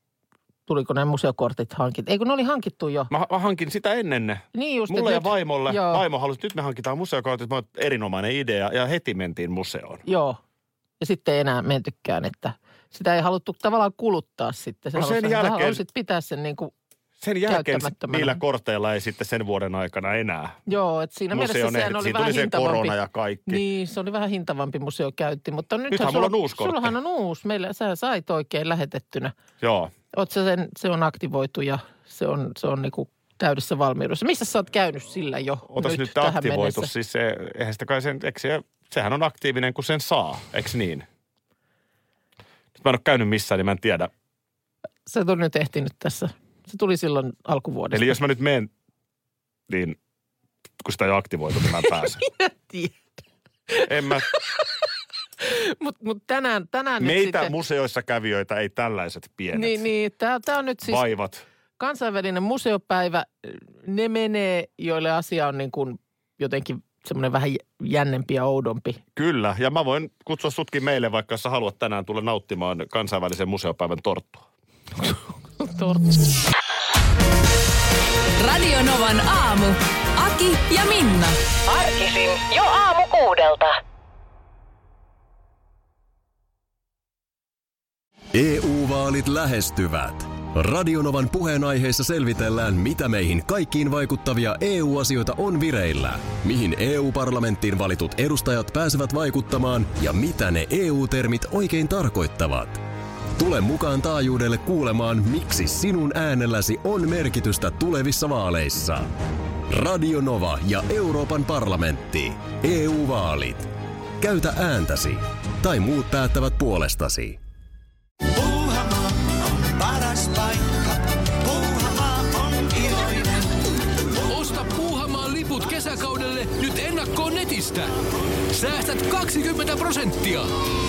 tuliko nämä museokortit hankittu? Ei kun ne oli hankittu jo. Mä, mä hankin sitä ennen ne. Niin just, Mulle et ja nyt- vaimolle. Joo, Vaimo halusi, että nyt me hankitaan museokortit. Mä oon, erinomainen idea ja heti mentiin museoon. joo. Ja sitten ei enää mentykään, että sitä ei haluttu tavallaan kuluttaa sitten. Sä No sen halusit- sä jälkeen- Halusit pitää sen niin kuin, sen jälkeen Käyttämättömänä. niillä korteilla ei sitten sen vuoden aikana enää. joo, että siinä Museo mielessä sehän nähdä, oli siinä vähän tuli se hintavampi. korona ja kaikki. Niin. Niin, se oli vähän hintavampi museokäynti, mutta nythän, Nythän mulla on uusi kortti. Sullahan on uusi. Meillä, sä sait oikein lähetettynä. Joo. Oot sä sen, se on aktivoitu ja se on, se on niinku täydessä valmiudessa. Missä sä oot käynyt sillä jo Otas nyt, nyt tähän aktivoitu. mennessä? Siis se, eihän sitä kai sen, eikö se, sehän on aktiivinen, kun sen saa, eikö niin? Nyt mä en ole käynyt missään, niin mä en tiedä. Sä et ole nyt ehtinyt tässä. Se tuli silloin alkuvuodesta. Eli jos mä nyt menen, niin kun sitä ei ole aktivoitu, niin mä en pääse. en mä, Mutta mut tänään, tänään nyt meitä sitten... museoissa kävijöitä ei tällaiset pienet niin, niin. Tämä, tämä on nyt siis vaivat. kansainvälinen museopäivä. Ne menee, joille asia on niin kuin jotenkin semmoinen vähän jännempi ja oudompi. Kyllä, ja mä voin kutsua sutkin meille, vaikka jos sä haluat tänään tulla nauttimaan kansainvälisen museopäivän torttua. Torttu. Radio Novan aamu. Aki ja Minna. Arkisin jo aamu kuudelta. EU-vaalit E lähestyvät. Radionovan puheenaiheessa selvitellään, mitä meihin kaikkiin vaikuttavia EU-asioita on vireillä, mihin EU-parlamenttiin valitut edustajat pääsevät vaikuttamaan ja mitä ne EU-termit oikein tarkoittavat. Tule mukaan taajuudelle kuulemaan, miksi sinun äänelläsi on merkitystä tulevissa vaaleissa. Radio Nova ja Euroopan parlamentti. EU-vaalit. Käytä ääntäsi. Tai muut päättävät puolestasi. Puuhamaa on paras paikka. Puuhamaa on iloinen. Osta Puuhamaan liput kesäkaudelle nyt ennakkoon netistä. Säästät 20 prosenttia.